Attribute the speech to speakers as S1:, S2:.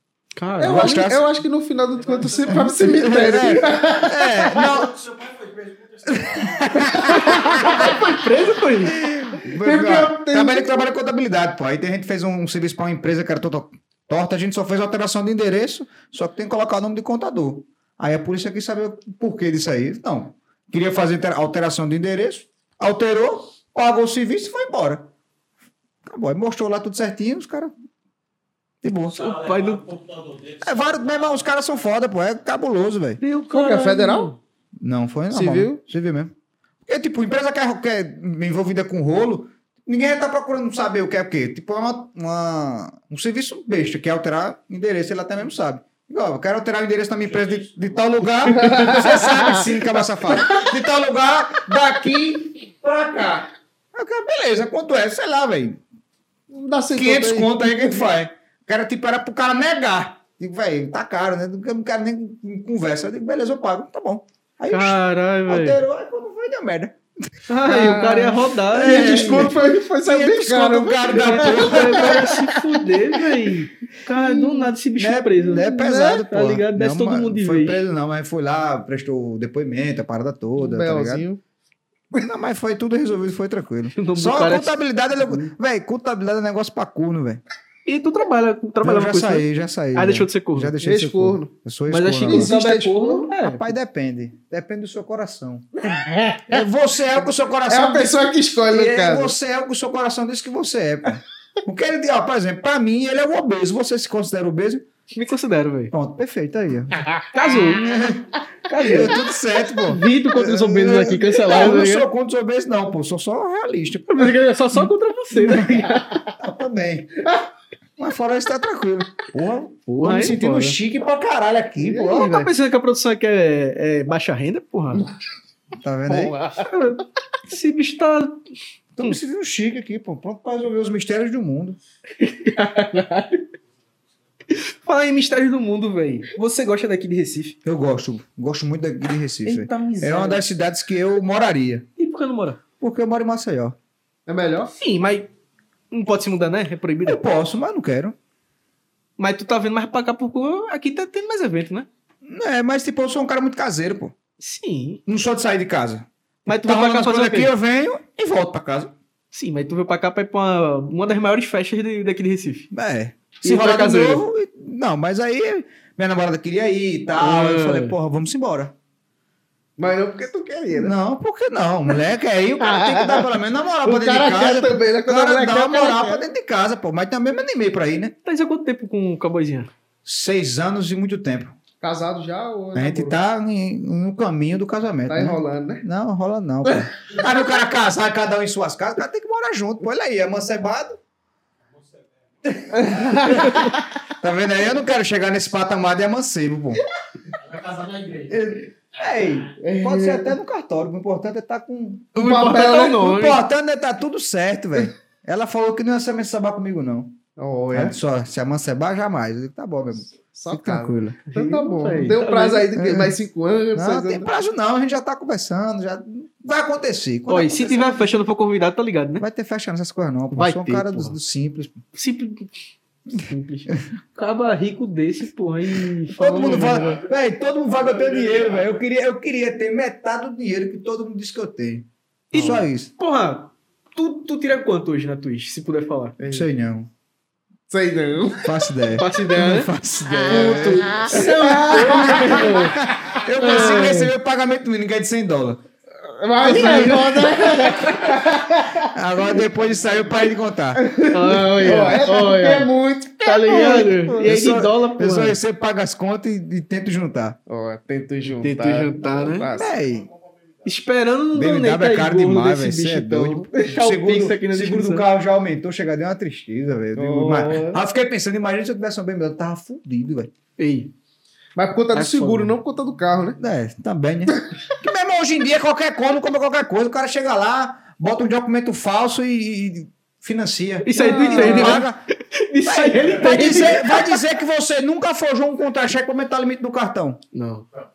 S1: Cara, É
S2: eu, acho que, eu acho que no final do conto sempre vai pro cemitério.
S3: É, não,
S4: Seu pai foi pergunta.
S1: Preso por isso.
S3: Trabalha trabalha trabalha com contabilidade, pô. Aí tem gente que fez um, um serviço pra uma empresa que era toda torta, a gente só fez alteração de endereço, só que tem que colocar o nome de contador. Aí a polícia quis saber o porquê disso aí. Não. Queria fazer inter- alteração de endereço, alterou, pagou o serviço e foi embora. Acabou. Aí mostrou lá tudo certinho, os caras. De boa.
S1: O pai do.
S4: computador dele.
S3: É, vários, meu irmão, os caras são foda, pô. É cabuloso, velho.
S1: Meu
S2: Qual que é? Federal?
S3: Não, foi normal.
S2: Civil?
S3: Civil mesmo. Porque, tipo, empresa que é, que é envolvida com rolo, ninguém já tá procurando saber o que é o quê. Tipo, é uma, uma- um serviço besta, que é alterar endereço, ele até mesmo sabe. Igual, eu quero alterar o endereço da minha empresa de, de tal lugar, você sabe sim, que é uma safada. De tal lugar, daqui pra cá. Eu quero, beleza, quanto é? Sei lá, velho.
S2: Não dá 100
S3: 500
S2: conto aí.
S3: conto aí que a gente faz. O cara, tipo, era pro cara negar. Digo, velho, tá caro, né? Eu não quero nem conversa. Eu digo, beleza, eu pago. Tá bom. Aí,
S1: Caralho, velho.
S3: Alterou, aí quando foi, deu merda.
S1: Aí o cara ia rodar. né?
S2: E o
S1: velho.
S2: desconto foi, foi
S3: Tá
S2: sair bem caro.
S3: o É. um cara da
S1: O cara ia se fuder, velho. Cara, do nada esse bicho
S3: Não é-
S1: preso.
S3: não é pesado, pô.
S1: Tá ligado? Desce
S3: Não,
S1: todo
S3: mas
S1: mundo de
S3: foi
S1: vez.
S3: preso não, mas foi lá, prestou depoimento, a parada toda, tá ligado?
S2: Belzinho.
S3: Não, mas foi tudo resolvido, foi tranquilo.
S1: O nome do
S3: Só
S1: cara
S3: a
S1: é-
S3: contabilidade, ele... velho, contabilidade é negócio pra corno, velho.
S1: E tu trabalha,
S3: Eu
S1: trabalhava
S3: já
S1: com isso. né?
S3: saí, já saí.
S1: Aí
S3: velho.
S1: deixou de ser corno.
S3: Já deixei de ser
S2: Ex-corno.
S3: corno. Eu sou
S1: Mas acho que
S3: ex-corno.
S1: quando
S3: agora.
S2: existe
S1: é
S2: esse
S1: corno, é.
S3: Rapaz, depende. Depende do seu coração. É, você é o que o seu
S2: É
S3: coração
S2: a pessoa que escolhe,
S3: E
S2: né,
S3: é,
S2: cara?
S3: você é o que o seu coração diz que você é. pô. Porque ele diz, ó, por exemplo, pra mim ele é um obeso. Você se considera obeso?
S1: Me considero, velho.
S3: Pronto, perfeito aí. ó.
S1: Casou. Casou.
S3: Deu tudo certo, pô.
S1: Vindo contra os obesos aqui,
S3: Não,
S1: cancelado.
S3: eu não
S1: né?
S3: sou contra os obesos, não, pô. Sou só realista. pô.
S1: é Só, só contra você, né?
S3: Eu também. Mas fora isso, tá tranquilo. Porra, tô
S1: Porra,
S3: me
S1: aí,
S3: sentindo
S1: porra.
S3: chique pra caralho aqui,
S1: Pô,
S3: pô.
S1: tá pensando que a produção aqui é, é baixa renda, porra?
S3: Tá vendo aí?
S1: Esse bicho tá.
S3: Tô me sentindo chique aqui, pô. Pronto pra resolver os mistérios do mundo.
S1: Fala em mistérios do mundo, velho. Você gosta daqui de Recife?
S3: Eu gosto. Gosto muito daqui de Recife. velho.
S1: Eita
S3: É
S1: miséria.
S3: uma das cidades que eu moraria.
S1: E por que não mora?
S3: Porque eu moro em Maceió.
S2: É melhor?
S1: Sim, mas. Não pode se mudar, né? É proibido.
S3: Eu posso, mas não quero.
S1: Mas tu tá vendo mais pra cá por Aqui tá tendo mais evento, né?
S3: É, mas tipo, eu sou um cara muito caseiro, pô.
S1: Sim.
S3: Não sou de sair de casa.
S1: Mas tu
S3: Tá
S1: veio
S3: rolando
S1: pra cá
S3: as
S1: fazer
S3: coisas
S1: o
S3: aqui,
S1: quê?
S3: eu venho e volto pra casa.
S1: Sim, mas tu veio pra cá pra ir pra uma, uma das maiores festas de- daqui de Recife.
S3: É.
S1: E
S3: Se rolar
S1: pra
S3: de
S1: caseiro?
S3: novo... e- Não, mas aí minha namorada queria ir e tal. Eu
S2: É.
S1: Ah.
S3: falei, porra, vamos embora.
S2: Mas não porque tu queria, né?
S3: Não, por que não? Mulher quer ir, o cara tem que dar pelo menos na moral pra
S2: O
S3: dentro
S2: cara
S3: de
S2: quer
S3: casa. pô.
S2: também, né?
S3: O
S2: Quando a
S3: cara
S2: mulher
S3: dá
S2: quer, né?
S3: uma
S2: o cara
S3: moral
S2: quer.
S3: pra dentro de casa, pô. Mas também me animei pra ir, né?
S1: Tá isso há quanto tempo com o Cowboyzinha?
S3: Seis anos e muito tempo.
S2: Casado já ou
S3: A gente
S2: namorou?
S3: tá em- no caminho do casamento.
S2: Tá
S3: né?
S2: enrolando, né?
S3: Não, rola não. Pô. Aí o cara casar, cada um em suas casas, o cara tem que morar junto. Pô, olha aí, amancebado. tá vendo aí? Eu não quero chegar nesse patamar de amancebo, pô. É,
S4: Vai casar na igreja.
S3: Ei, pode ser até no cartório, o importante é estar com.
S1: O
S2: papel,
S1: é o
S2: né?
S3: O
S1: nome.
S3: importante é tá tudo certo, velho. Ela falou que não ia se amancebar comigo, não.
S2: Olha,
S3: Ela disse, ó, se amancebar, jamais. Eu digo, tá bom, meu irmão.
S2: é? só
S3: Fica
S2: cara.
S3: tranquilo.
S2: Então tá bom.
S1: Ei,
S2: Tem um
S1: tá
S2: prazo aí
S1: vendo?
S2: de quê? mais cinco anos,
S3: Não,
S2: seis
S3: tem
S2: anos.
S3: prazo não, a gente já tá conversando, já. Vai acontecer. Quando
S1: Olha, se
S3: acontecer,
S1: tiver festa não for convidado, tá ligado, né?
S3: Vai ter fechado essas coisas, não. Pô.
S1: Vai
S3: Eu sou um
S1: ter,
S3: cara
S1: porra.
S3: do, do simples.
S1: Simples. Simples. Caba rico desse, porra. E
S3: Todo
S1: falando
S3: mundo
S1: merda.
S3: fala, velho, todo mundo fala que eu tenho dinheiro, velho. Eu queria, eu queria ter metade do dinheiro que todo mundo diz que eu tenho.
S1: E-
S3: Só isso.
S1: Porra, tu, tu tira quanto hoje na Twitch, se puder falar?
S3: Não sei não.
S2: Sei não.
S3: Faço ideia. Ah,
S1: Faça ideia, né?
S3: Faço ideia. Eu consigo receber o pagamento mínimo, que é de 100 dólares.
S2: Mas aí, né?
S3: Agora depois de sair, eu parei de contar.
S2: é, porque é
S1: Olha,
S2: muito.
S1: tá ligado? E
S3: Eu
S1: aí de
S3: é, só-
S1: dólar,
S3: Eu só
S1: porra.
S3: recebo, pago as contas e, e tento juntar.
S2: Ó, tento juntar.
S1: Tento juntar, né?
S2: Passa.
S3: Véi,
S1: Esperando um
S3: BMW
S1: donate
S3: é
S1: aí,
S3: caro
S1: gordo,
S3: demais, velho.
S1: desse
S3: Você é
S1: bicho, então.
S3: doido.
S1: Deixar
S3: O
S1: o
S3: seguro,
S1: Pix aqui na
S3: seguro do
S1: descrição.
S3: carro já aumentou, chegar deu uma tristeza, velho. Eu digo,
S2: Oh.
S3: mas- Aí eu fiquei pensando, imagina se eu tivesse um BMW, eu tava fudido, velho.
S1: Ei,
S2: Mas por conta
S1: É
S2: do seguro,
S1: foda.
S2: não por conta do carro, né?
S3: É, também, né? Porque mesmo hoje em dia, qualquer como, compra qualquer coisa, o cara chega lá, bota um documento falso e, e financia.
S1: Isso aí tu entende, né?
S3: Paga.
S1: Isso aí ele né?
S3: Vai
S1: tem.
S3: dizer, vai dizer que você nunca forjou um contra-cheque pra aumentar o limite do cartão.
S1: Não.